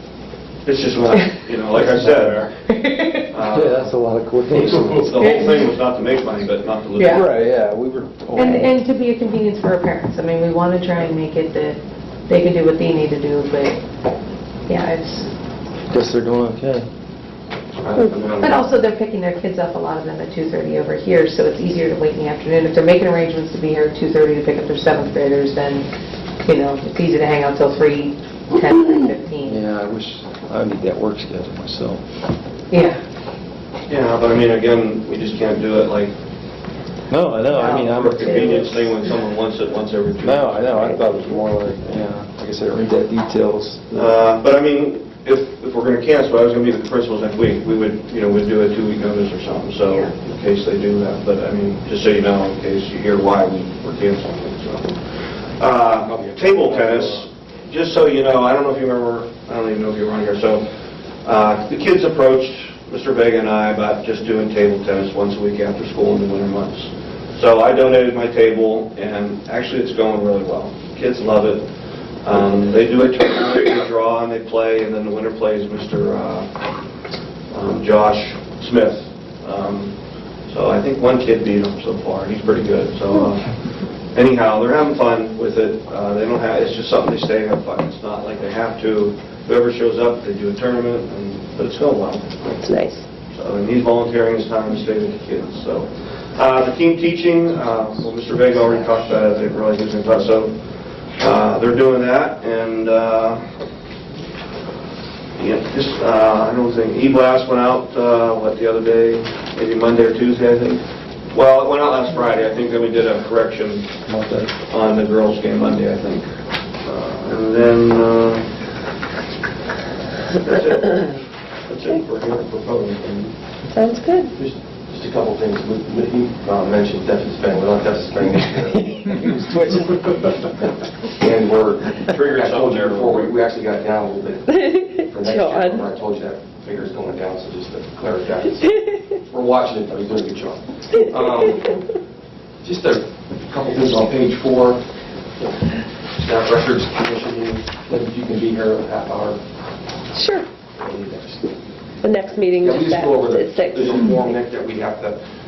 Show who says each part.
Speaker 1: It's just, not- you know, like I said, uh,
Speaker 2: a lot of
Speaker 1: the whole thing was not to make money, but not to lose.
Speaker 3: Yeah.
Speaker 2: Right, yeah, we were.
Speaker 3: And, and to be a convenience for our parents, I mean, we want to try and make it that they can do what they need to do, but, yeah, it's,
Speaker 2: Guess they're doing okay.
Speaker 1: I don't know.
Speaker 3: but also they're picking their kids up, a lot of them at 2:30 over here, so it's easier to wait in the afternoon. If they're making arrangements to be here at 2:30 to pick up their seventh graders, then, you know, it's easy to hang out till 3, 10, 15.
Speaker 2: Yeah, I wish, I need that work schedule myself.
Speaker 3: Yeah.
Speaker 1: Yeah, but I mean, again, we just can't do it like
Speaker 2: No, I know, I mean, I'm.
Speaker 1: for convenience thing when someone wants it once every two.
Speaker 2: No, I know, I thought it was more like, yeah, like I said, read that details.
Speaker 1: Uh, But I mean, if, if we're going to cancel, I was going to meet with the principals next week, we would, you know, we'd do a two-week notice or something, so
Speaker 3: Yeah.
Speaker 1: in case they do that, but I mean, just so you know, in case you hear why we- we're canceling it, so. Uh, Table tennis, just so you know, I don't know if you remember, I don't even know if you were on here, so uh, the kids approached Mr. Vega and I about just doing table tennis once a week after school in the winter months. So I donated my table, and actually, it's going really well. Kids love it. Um, They do a tournament, they draw, and they play, and then the winner plays Mr. uh, um, Josh Smith. Um, So I think one kid beat him so far, he's pretty good. So uh, anyhow, they're having fun with it. Uh, They don't have, it's just something they stay and have fun. It's not like they have to. Whoever shows up, they do a tournament, and but it's going well.
Speaker 4: It's nice.
Speaker 1: So, and he's volunteering his time to stay with the kids, so. Uh, The team teaching, uh, well, Mr. Vega already talked about it, I didn't realize he was going to talk, so uh, they're doing that, and, uh, yeah, just, uh, I don't think, E-Blast went out, uh, what, the other day, maybe Monday or Tuesday, I think? Well, it went out last Friday, I think, then we did a correction
Speaker 2: Not that-
Speaker 1: on the girls' game Monday, I think. Uh, And then, uh, that's it. That's it for here, for public.
Speaker 4: Sounds good.
Speaker 5: Just just a couple things. We- we- You uh, mentioned deficit spending, we're not deficit spending this year. And we're,
Speaker 1: Triggered
Speaker 5: I told you
Speaker 1: something.
Speaker 5: before, we- we actually got down a little bit for next year.
Speaker 4: John.
Speaker 5: Remember I told you that figure's going down, so just to clarify. We're watching it, though, you're doing a good job. Um, Just a couple things on page four. Staff records commission, maybe you can be here a half hour.
Speaker 4: Sure.
Speaker 5: maybe next.
Speaker 4: The next meeting
Speaker 5: Yeah, we
Speaker 4: is
Speaker 5: just
Speaker 4: at
Speaker 5: go over the,
Speaker 4: at six.
Speaker 5: there's a form, Nick, that we have to